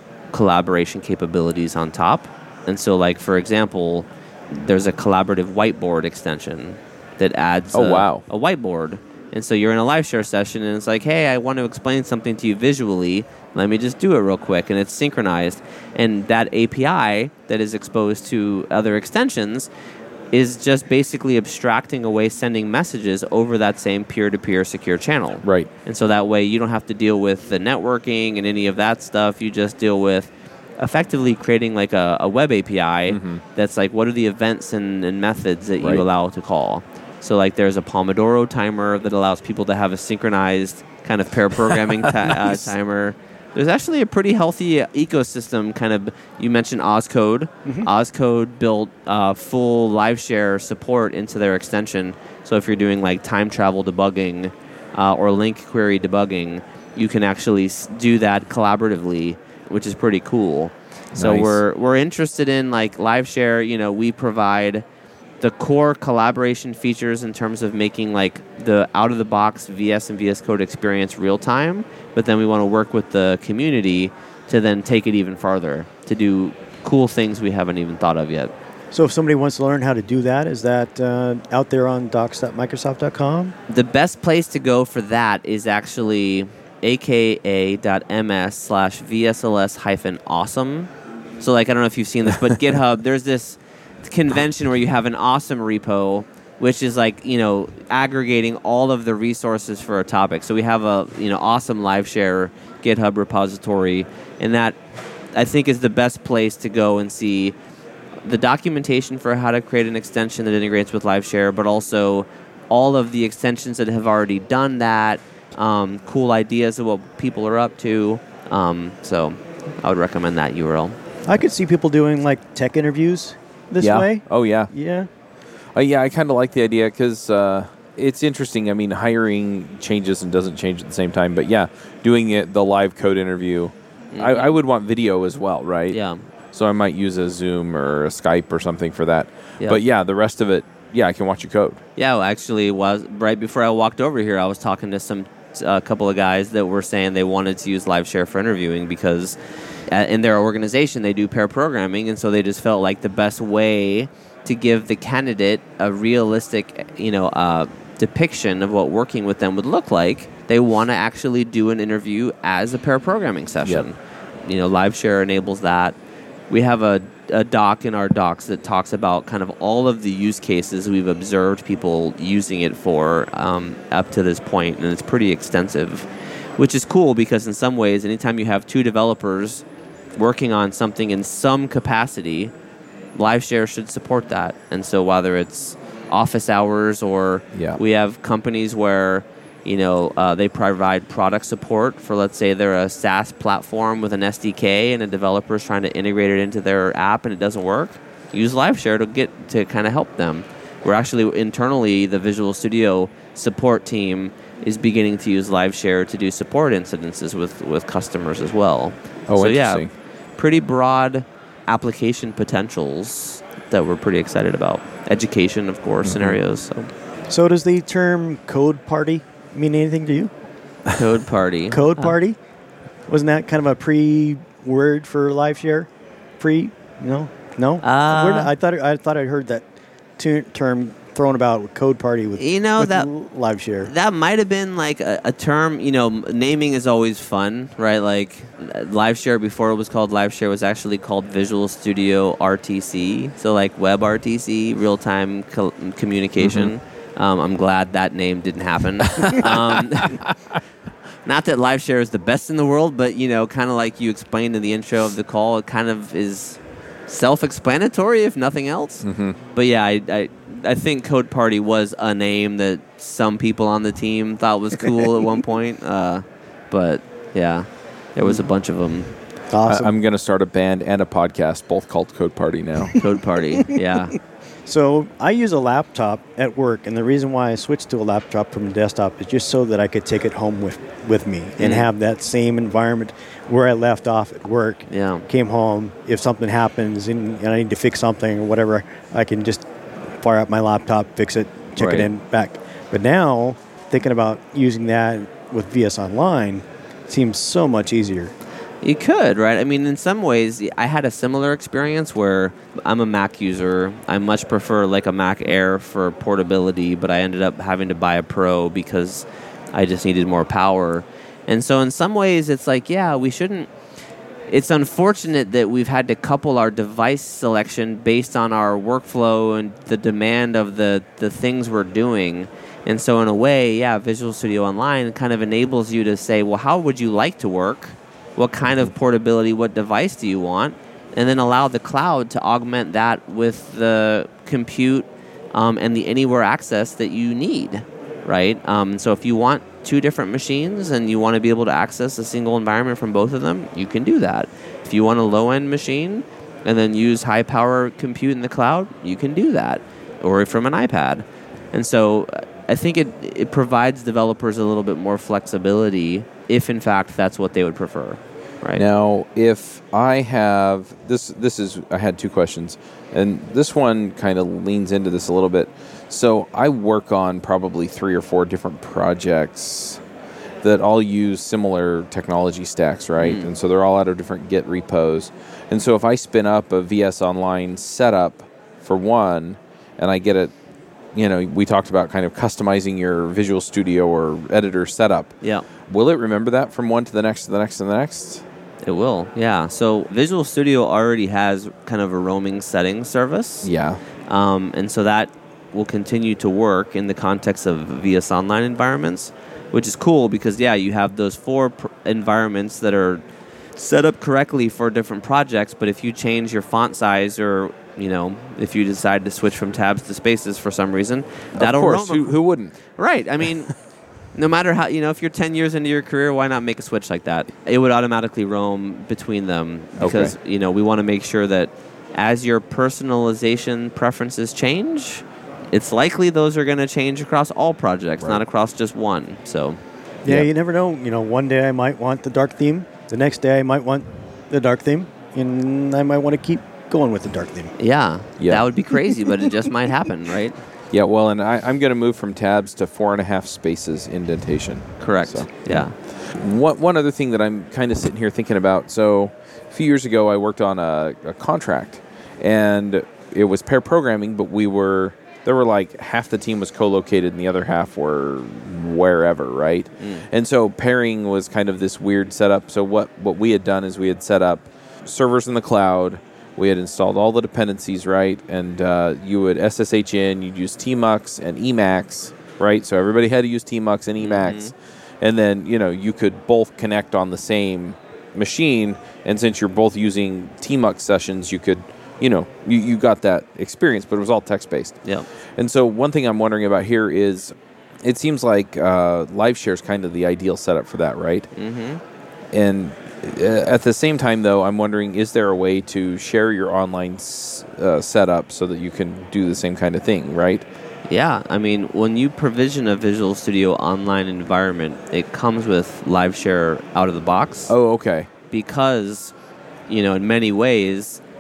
collaboration capabilities on top. And so, like, for example, there's a collaborative whiteboard extension that adds Oh, a, wow. a whiteboard. And so you're in a live share session and it's like, hey, I want to explain something to you visually. Let me just do it real quick. And it's synchronized. And that API that is exposed to other extensions is just basically abstracting away sending messages over that same peer to peer secure channel. Right. And so that way you don't have to deal with the networking and any of that stuff. You just deal with effectively creating like a, a web API mm-hmm. that's like what are the events and, and methods that Right. you allow to call. So like there's a Pomodoro timer that allows people to have a synchronized kind of pair programming ti- uh, timer. There's actually a pretty healthy ecosystem. Kind of, you mentioned OzCode. OzCode built uh, full live share support into their extension. So if you're doing like time travel debugging uh, or LINQ query debugging, you can actually do that collaboratively, which is pretty cool. So Nice. we're we're interested in like live share. You know, we provide the core collaboration features in terms of making like the out of the box VS and VS Code experience real time, but then we want to work with the community to then take it even farther to do cool things we haven't even thought of yet. So if somebody wants to learn how to do that, is that uh, out there on docs.microsoft.com? The best place to go for that is actually aka.ms slash VSLS hyphen awesome. So, like, I don't know if you've seen this, but GitHub, there's this convention where you have an awesome repo, which is like, you know, aggregating all of the resources for a topic. So, we have a, you know, awesome live share GitHub repository, and that I think is the best place to go and see the documentation for how to create an extension that integrates with LiveShare, but also all of the extensions that have already done that, um, cool ideas of what people are up to. Um, so I would recommend that URL. I could see people doing like tech interviews this yeah. way. Oh yeah. Yeah. Uh, yeah, I kind of like the idea because uh, it's interesting. I mean, hiring changes and doesn't change at the same time. But yeah, doing it the live code interview, I, I would want video as well, right? Yeah. So I might use a Zoom or a Skype or something for that. Yeah. But yeah, the rest of it, yeah, I can watch your code. Yeah, well, actually, was right before I walked over here. I was talking to some a couple of guys that were saying they wanted to use LiveShare for interviewing because uh, in their organization they do pair programming, and so they just felt like the best way to give the candidate a realistic, you know, uh, depiction of what working with them would look like. They want to actually do an interview as a pair programming session. You know, LiveShare enables that. We have a, a doc in our docs that talks about kind of all of the use cases we've observed people using it for um, up to this point, and it's pretty extensive, which is cool because in some ways, anytime you have two developers working on something in some capacity, LiveShare should support that. And so whether it's office hours or Yeah. we have companies where you know uh, they provide product support for let's say they're a SaaS platform with an SDK and a developer is trying to integrate it into their app and it doesn't work. Use LiveShare to get to kind of help them. We're actually internally the Visual Studio support team is beginning to use LiveShare to do support incidences with with customers as well. Oh, so yeah, interesting. Pretty broad application potentials that we're pretty excited about. Education, of course, Mm-hmm. scenarios. So. So does the term code party mean anything to you? Code party. Code party? Wasn't that kind of a pre word for live share? Pre, no, no. Uh, I thought I thought I'd heard that term thrown about with code party with You know, with that- live share. That might have been like a, a term, you know, naming is always fun, right? Like live share before it was called live share was actually called Visual Studio RTC. So like web RTC, real time co- communication. Um, I'm glad that name didn't happen. um, not that live share is the best in the world, but you know, kind of like you explained in the intro of the call, it kind of is self-explanatory if nothing else. But yeah, I, I I think Code Party was a name that some people on the team thought was cool at one point. Uh, but yeah, there was a bunch of them. Awesome. I, am going to start a band and a podcast, both called Code Party now. Code Party, yeah. So I use a laptop at work, and the reason why I switched to a laptop from a desktop is just so that I could take it home with, with me and Mhm. have that same environment where I left off at work. Yeah. Came home, if something happens and, and I need to fix something or whatever, I can just fire up my laptop, fix it, check Right. it in, back. But now, thinking about using that with VS Online seems so much easier. You could, right? I mean, in some ways, I had a similar experience where I'm a Mac user. I much prefer like a Mac Air for portability, but I ended up having to buy a Pro because I just needed more power. And so, in some ways, it's like, yeah, we shouldn't. It's unfortunate that we've had to couple our device selection based on our workflow and the demand of the, the things we're doing. And so, in a way, yeah, Visual Studio Online kind of enables you to say, well, how would you like to work? What kind of portability, what device do you want? And then allow the cloud to augment that with the compute um, and the anywhere access that you need, right? Um, so if you want two different machines and you want to be able to access a single environment from both of them, you can do that. If you want a low end machine and then use high power compute in the cloud, you can do that, or from an iPad. And so I think it, it provides developers a little bit more flexibility if, in fact, that's what they would prefer, right? Now, if I have this, this is I had two questions, and this one kind of leans into this a little bit. So I work on probably three or four different projects that all use similar technology stacks, right? Mm. And so they're all out of different Git repos. And so if I spin up a VS Online setup for one, and I get it, you know, we talked about kind of customizing your Visual Studio or editor setup. Yeah. Will it remember that from one to the next to the next to the next? It will, yeah. So Visual Studio already has kind of a roaming settings service. Yeah. Um, and so that will continue to work in the context of VS Online environments, which is cool because, yeah, you have those four pr- environments that are set up correctly for different projects. But if you change your font size or, you know, if you decide to switch from tabs to spaces for some reason, that'll of course. Who, who wouldn't? Right. I mean, no matter how, you know, if you're 10 years into your career, why not make a switch like that? It would automatically roam between them because, you know, we want to make sure that as your personalization preferences change, it's likely those are going to change across all projects, not across just one. So, Yeah, Yeah. you never know. You know, one day I might want the dark theme. The next day I might want the dark theme, and I might want to keep going with the dark theme. yeah, Yeah. that would be crazy, but it just might happen, right? Yeah, well, and I, I'm going to move from tabs to four and a half spaces indentation. Correct. So, yeah. One, one other thing that I'm kind of sitting here thinking about. So, a few years ago, I worked on a, a contract, and it was pair programming, but we were there were like half the team was co-located and the other half were wherever, right? And so pairing was kind of this weird setup. So what what we had done is we had set up servers in the cloud. We had installed all the dependencies, right? And uh, you would SSH in. You'd use tmux and emacs, right? So everybody had to use tmux and emacs, and then you know you could both connect on the same machine. And since you're both using tmux sessions, you could, you know, you, you got that experience, but it was all text based. Yeah. And so one thing I'm wondering about here is, it seems like uh, LiveShare is kind of the ideal setup for that, right? Mm-hmm. And uh, at the same time, though, I'm wondering is there a way to share your online s- uh, setup so that you can do the same kind of thing, right? Yeah, I mean, when you provision a Visual Studio online environment, it comes with LiveShare out of the box Oh, okay. because, you know, in many ways,